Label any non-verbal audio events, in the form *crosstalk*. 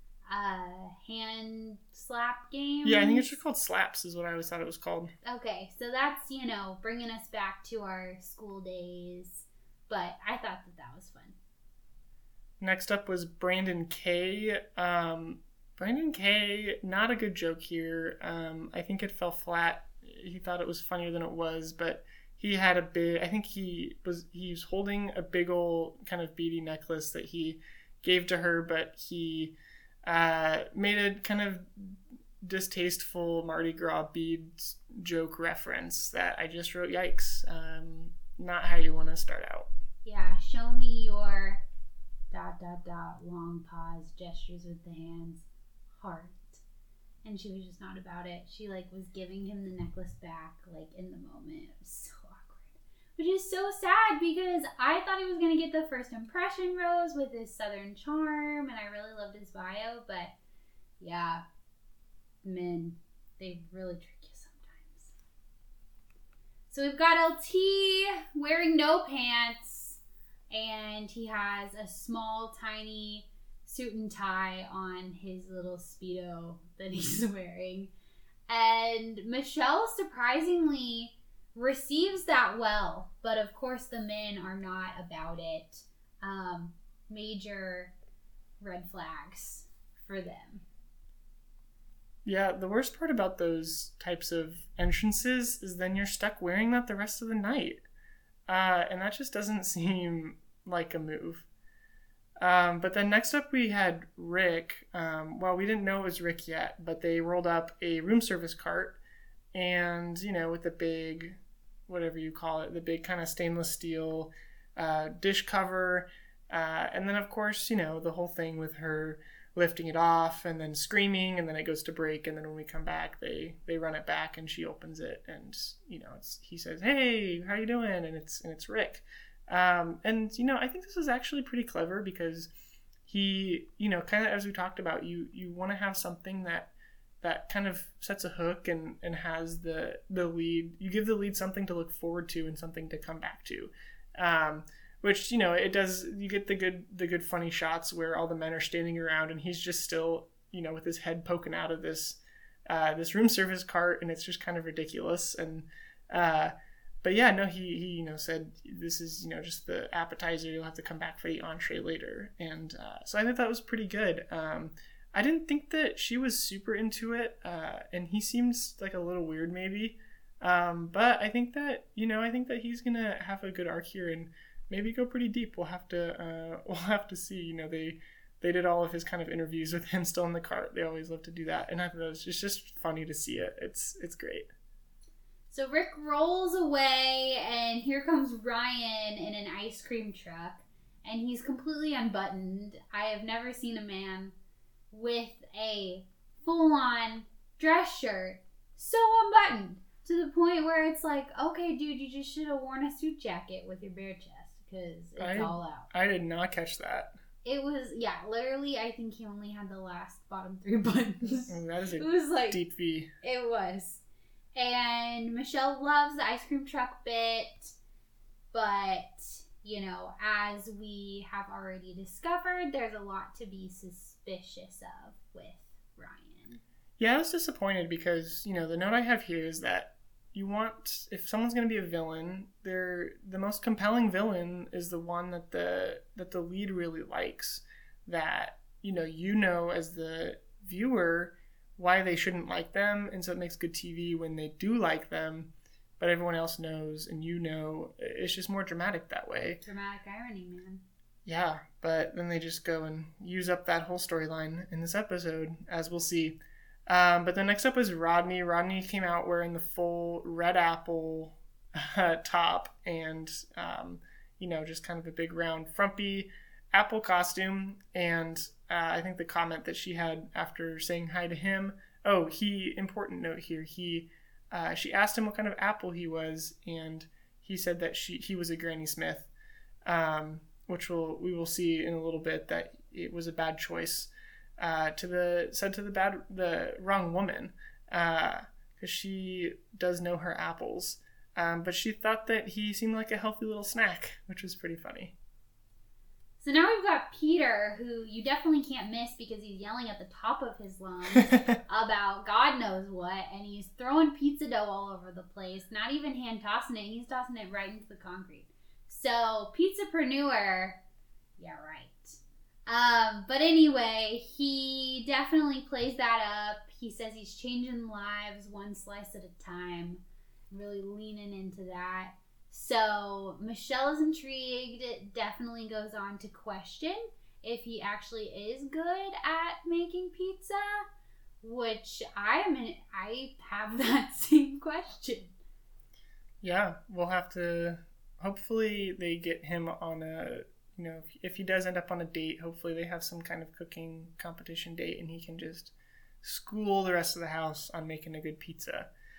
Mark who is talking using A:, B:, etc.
A: uh, hand slap games.
B: Yeah, I think it's just called slaps, is what I always thought it was called.
A: Okay, so that's you know bringing us back to our school days, but I thought that that was fun.
B: Next up was Brandon K. Um, Brandon K. Not a good joke here. Um, I think it fell flat. He thought it was funnier than it was, but he had a big i think he was he was holding a big old kind of beady necklace that he gave to her but he uh, made a kind of distasteful mardi gras beads joke reference that i just wrote yikes um, not how you want to start out
A: yeah show me your dot dot dot long pause gestures with the hands heart. And she was just not about it. She like was giving him the necklace back like in the moment. It was so awkward. which is so sad because I thought he was to get the first impression rose with his southern charm, and I really loved his bio, but yeah, men, they really trick you sometimes. So we've got LT wearing no pants, and he has a small, tiny suit and tie on his little Speedo that *laughs* he's wearing. And Michelle surprisingly receives that well, but of course the men are not about it. Um, major red flags for them.
B: Yeah, the worst part about those types of entrances is then you're stuck wearing that the rest of the night. uh, and that just doesn't *laughs* seem like a move. Um, but then next up we had Rick. Um, well, we didn't know it was Rick yet, but they rolled up a room service cart, and you know, with the big, whatever you call it, the big kind of stainless steel uh, dish cover, uh, and then of course, you know, the whole thing with her lifting it off and then screaming, and then it goes to break, and then when we come back, they they run it back, and she opens it, and you know, it's he says, "Hey, how you doing?" and it's and it's Rick. Um, and you know, I think this is actually pretty clever because he, you know, kind of as we talked about, you you want to have something that that kind of sets a hook and and has the the lead. You give the lead something to look forward to and something to come back to. Um, which you know it does. You get the good the good funny shots where all the men are standing around and he's just still you know with his head poking out of this uh, this room service cart and it's just kind of ridiculous and. Uh, but yeah, no, he, he you know said this is you know just the appetizer. You'll have to come back for the entree later, and uh, so I thought that was pretty good. Um, I didn't think that she was super into it, uh, and he seems like a little weird maybe. Um, but I think that you know I think that he's gonna have a good arc here and maybe go pretty deep. We'll have to uh, *laughs* we'll have to see. You know they they did all of his kind of interviews with him still in the cart. They always love to do that, and I thought it was just just funny to see it. It's it's great.
A: So Rick rolls away, and here comes Ryan in an ice cream truck, and he's completely unbuttoned. I have never seen a man with a full on dress shirt so unbuttoned to the point where it's like, okay, dude, you just should have worn a suit jacket with your bare chest because it's
B: I,
A: all out.
B: I did not catch that.
A: It was yeah, literally. I think he only had the last bottom three *laughs* buttons.
B: Oh, that is a
A: It was like
B: deep V.
A: it was. And Michelle loves the ice cream truck bit, but you know, as we have already discovered, there's a lot to be suspicious of with Ryan.
B: Yeah, I was disappointed because you know the note I have here is that you want if someone's going to be a villain, they're the most compelling villain is the one that the that the lead really likes. That you know you know as the viewer why they shouldn't like them, and so it makes good TV when they do like them. But everyone else knows, and you know, it's just more dramatic that way.
A: Dramatic irony, man.
B: Yeah, but then they just go and use up that whole storyline in this episode, as we'll see. Um, but the next up was Rodney. Rodney came out wearing the full red apple *laughs* uh, top and, um, you know, just kind of a big round frumpy apple costume. And uh, I think the comment that she had after saying hi to him oh, he, important note here, he, uh, she asked him what kind of apple he was, and he said that she, he was a Granny Smith. Um, which will we will see in a little bit that it was a bad choice uh, to the said to the bad the wrong woman because she does know her apples um, but she thought that he seemed like a healthy little snack which was pretty funny
A: So now we've got Peter, who you definitely can't miss because he's yelling at the top of his lungs *laughs* about God knows what, and he's throwing pizza dough all over the place. Not even hand tossing it; he's tossing it right into the concrete. So pizzapreneur, yeah, right. Um, but anyway, he definitely plays that up. He says he's changing lives one slice at a time, really leaning into that. So Michelle is intrigued. Definitely goes on to question if he actually is good at making pizza, which I am. In, I have *laughs* that same question.
B: yeah we'll have to hopefully they get him on a you know if he does end up on a date hopefully they have some kind of cooking competition date and he can just school the rest of the house on making a good pizza